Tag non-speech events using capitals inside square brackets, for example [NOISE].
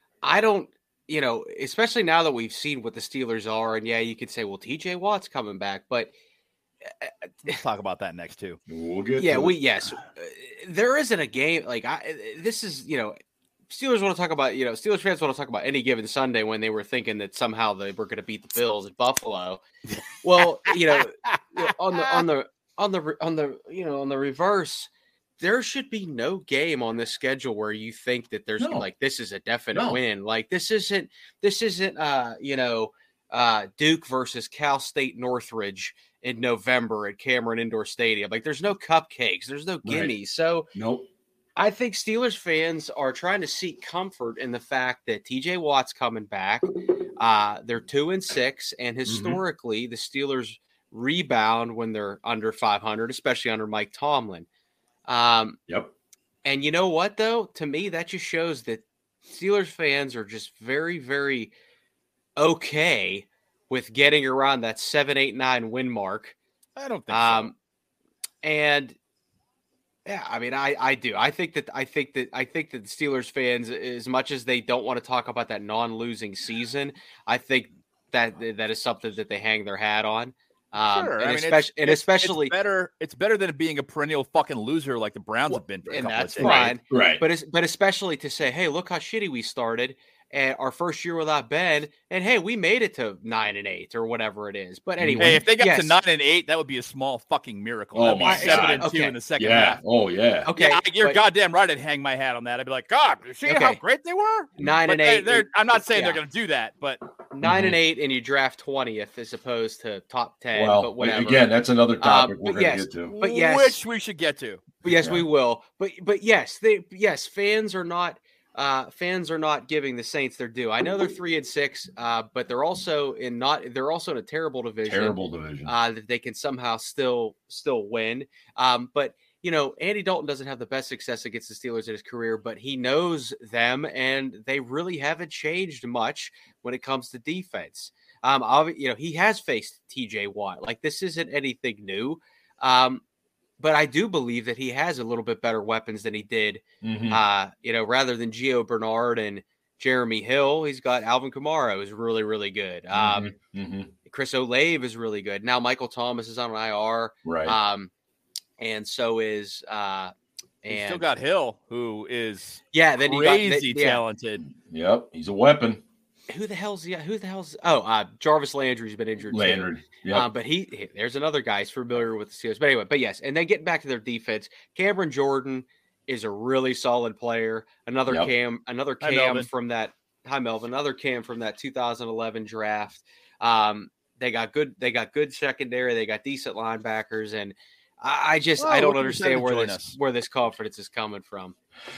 I don't, you know, especially now that we've seen what the Steelers are, and yeah, you could say, well, T.J. Watt's coming back, but Let's talk about that next too. We'll get. yeah, to we it. yes, uh, there isn't a game like I. This is you know, Steelers want to talk about you know Steelers fans want to talk about any given Sunday when they were thinking that somehow they were going to beat the Bills at [LAUGHS] Buffalo. Well, you know, you know, on the on the on the re- on the you know on the reverse, there should be no game on this schedule where you think that there's No. like this is a definite No. win. Like this isn't this isn't uh you know uh Duke versus Cal State Northridge in November at Cameron Indoor Stadium. Like there's no cupcakes, there's no Right. gimme. So Nope. I think Steelers fans are trying to seek comfort in the fact that TJ Watt's coming back. Uh, they're two and six, and historically the Steelers rebound when they're under 500, especially under Mike Tomlin. Um, Yep. and you know what though? To me, that just shows that Steelers fans are just very, very okay with getting around that seven, eight, nine win mark. I don't think. so. Um, and yeah, I mean, I I do. I think that I think that I think that the Steelers fans, as much as they don't want to talk about that non-losing season, I think that that is something that they hang their hat on. Um, Sure, and, I mean, espec- it's- and it's- especially, it's better it's better than being a perennial fucking loser like the Browns Well, have been for a and couple that's of fine. decades. Right. But it's, but especially to say, hey, look how shitty we started, and our first year without Ben, and hey, we made it to nine and eight or whatever it is. But Hey, anyway, Hey, if they got yes. to nine and eight, that would be a small fucking miracle. Oh That'd be my seven God. and two Okay. in the second yeah. half. Oh yeah. okay, yeah, I- you're but goddamn right. I'd hang my hat on that. I'd be like, God, you see how Okay. great they were. nine But and they- eight. they're- I'm not saying yeah. they're going to do that, but 9 Mm-hmm. and eight, and you draft twentieth as opposed to top ten. Well, but whatever. again, that's another topic Um, we're but going to yes. get to. But yes. which we should get to. But yes, yeah. we will. But but yes, they yes fans are not uh fans are not giving the Saints their due. I know they're three and six, uh, but they're also in not they're also in a terrible division. Terrible division. Uh, that they can somehow still still win. Um, but you know, Andy Dalton doesn't have the best success against the Steelers in his career, but he knows them, and they really haven't changed much when it comes to defense. Um, obvi- you know, he has faced T.J. Watt. Like this isn't anything new. Um, but I do believe that he has a little bit better weapons than he did. Mhm. Uh, you know, rather than Gio Bernard and Jeremy Hill, he's got Alvin Kamara, who's really, really good. Um, Mhm. Chris Olave is really good. Now Michael Thomas is on IR. Right. Um and so is uh You and still got Hill, who is yeah, then you got crazy th- yeah. talented. yep. He's a weapon. who the hell's yeah, who the hell's oh uh Jarvis Landry's been injured. too. Landry. Yep. Uh, but he, he- there's another guy who's familiar with the Steelers. But anyway, but yes, and then getting back to their defense, Cameron Jordan is a really solid player. Another Yep. cam, another Hi, cam Melvin. from that. Hi Melvin, another cam from that 2011 draft. Um, they got good. They got good secondary. They got decent linebackers, and I, I just I Well, don't look who understand decided to where join this us. where this confidence is coming from.